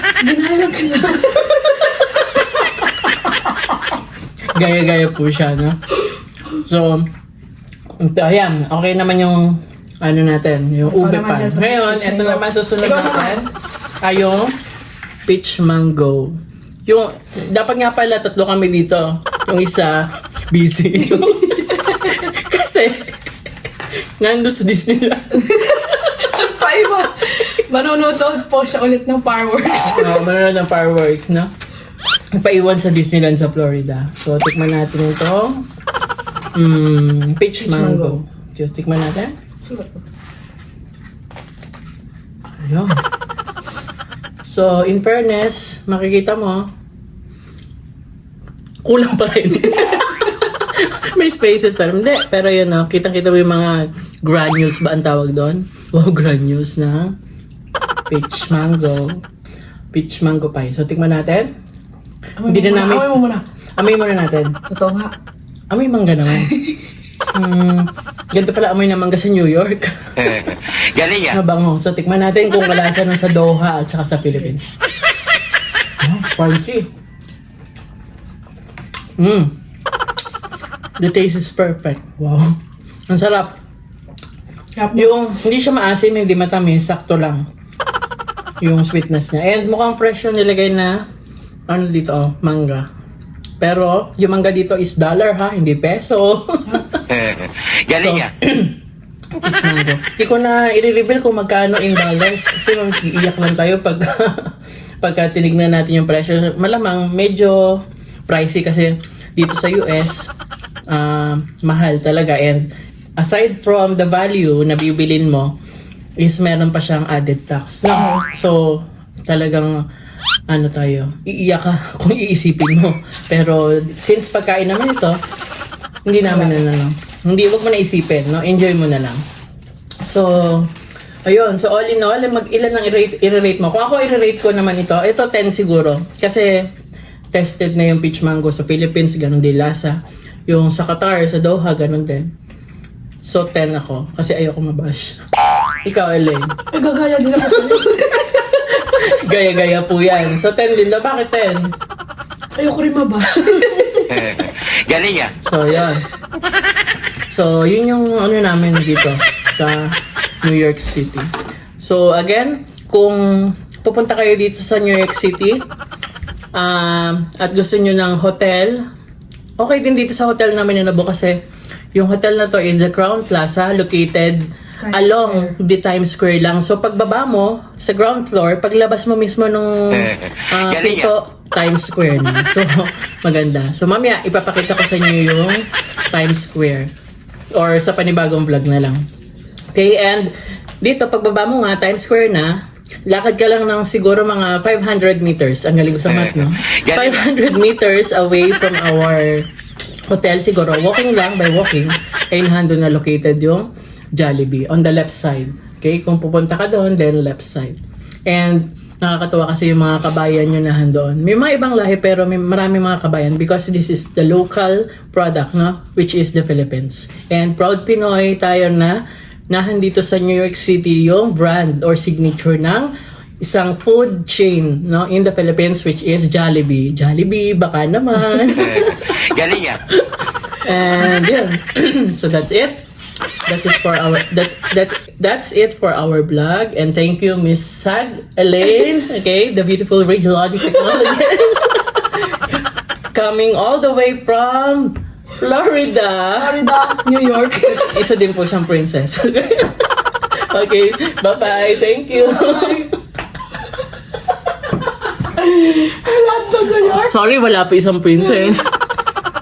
Ginayang ka na. Gaya-gaya po siya, no? So, ito, ayan. Okay naman yung ano natin, yung Ito ube naman pa. dyan sa Ngayon, peach ito mango. naman susunod Ikaw naman. natin ay yung peach mango. Yung, dapat nga pala tatlo kami dito. Yung isa, busy. Kasi, nandun sa Disneyland. Paiba. Manonood po siya ulit ng fireworks. uh, manonood ng fireworks, no? Paiwan sa Disneyland sa Florida. So, tikman natin ito. Mm, peach, mango. So, tikman natin. Ayun. So, in fairness, makikita mo, kulang pa rin. May spaces pero hindi. Pero yun, no, kitang-kita mo yung mga granules ba ang tawag doon? Wow, granules na peach mango. Peach mango pie. So, tikman natin. Amoy Hindi na muna, namin- Amoy mo muna. Amoy muna natin. Totoo nga. Amoy mangga naman. Hmm, ganito pala amoy ng mangga sa New York. Galing yan. Mabango. So, tikman natin kung kalasa nun sa Doha at saka sa Philippines. Oh, crunchy. Mm. The taste is perfect. Wow. Ang sarap. Sarap mo. Yung hindi siya maasim, hindi matamis, sakto lang. Yung sweetness niya. And mukhang fresh yung nilagay na ano dito, oh, mangga. Pero yung mangga dito is dollar ha, hindi peso. Galing So, mango. Hindi ko na i-reveal kung magkano in dollars kasi iiyak lang tayo pag pagka tinignan natin yung presyo. Malamang medyo pricey kasi dito sa US ah, mahal talaga and aside from the value na bibilin mo is meron pa siyang added tax. No? So talagang ano tayo, iiyak ka kung iisipin mo. Pero since pagkain naman ito, hindi namin na ano, hindi, wag mo na isipin, no? Enjoy mo na lang. So, ayun. So, all in all, mag ilan ang i-rate, i-rate mo? Kung ako i-rate ko naman ito, ito 10 siguro. Kasi, tested na yung peach mango sa Philippines, ganun din lasa. Yung sa Qatar, sa Doha, ganun din. So, 10 ako. Kasi ayoko mabash. Ikaw, Elaine. Ay, gagaya din ako sa'yo. Gaya-gaya po yan. So, 10 din daw. Bakit 10? Ayoko rin mabash. Galing yan. So, yan. So, So, yun yung ano namin dito sa New York City. So, again, kung pupunta kayo dito sa New York City um, at gusto nyo ng hotel, okay din dito sa hotel namin na nabuo kasi yung hotel na to is the Crown Plaza located Times along the Times Square lang. So pagbaba mo sa ground floor, paglabas mo mismo nung ah, Galing pinto, Times Square na. So maganda. So mamaya ipapakita ko sa inyo yung Times Square or sa panibagong vlog na lang. Okay, and dito pagbaba mo nga Times Square na, lakad ka lang ng siguro mga 500 meters. Ang galing ko sa math, no? 500 meters away from our hotel siguro. Walking lang by walking. Ay nandun na located yung Jollibee on the left side. Okay, kung pupunta ka doon, then left side. And nakakatuwa kasi yung mga kabayan nyo na doon. May mga ibang lahi pero may marami mga kabayan because this is the local product, no? Which is the Philippines. And proud Pinoy tayo na nahan dito sa New York City yung brand or signature ng isang food chain no in the Philippines which is Jollibee. Jollibee, baka naman. Galing yan. And yun. so that's it. That's it for our that that that's it for our blog. And thank you, Miss Sag Elaine. Okay, the beautiful radiologic technologist. Coming all the way from Florida. Florida, New York. Isa din po siyang princess. okay, bye-bye. Thank you. Lahat ng New York. Sorry, wala pa isang princess.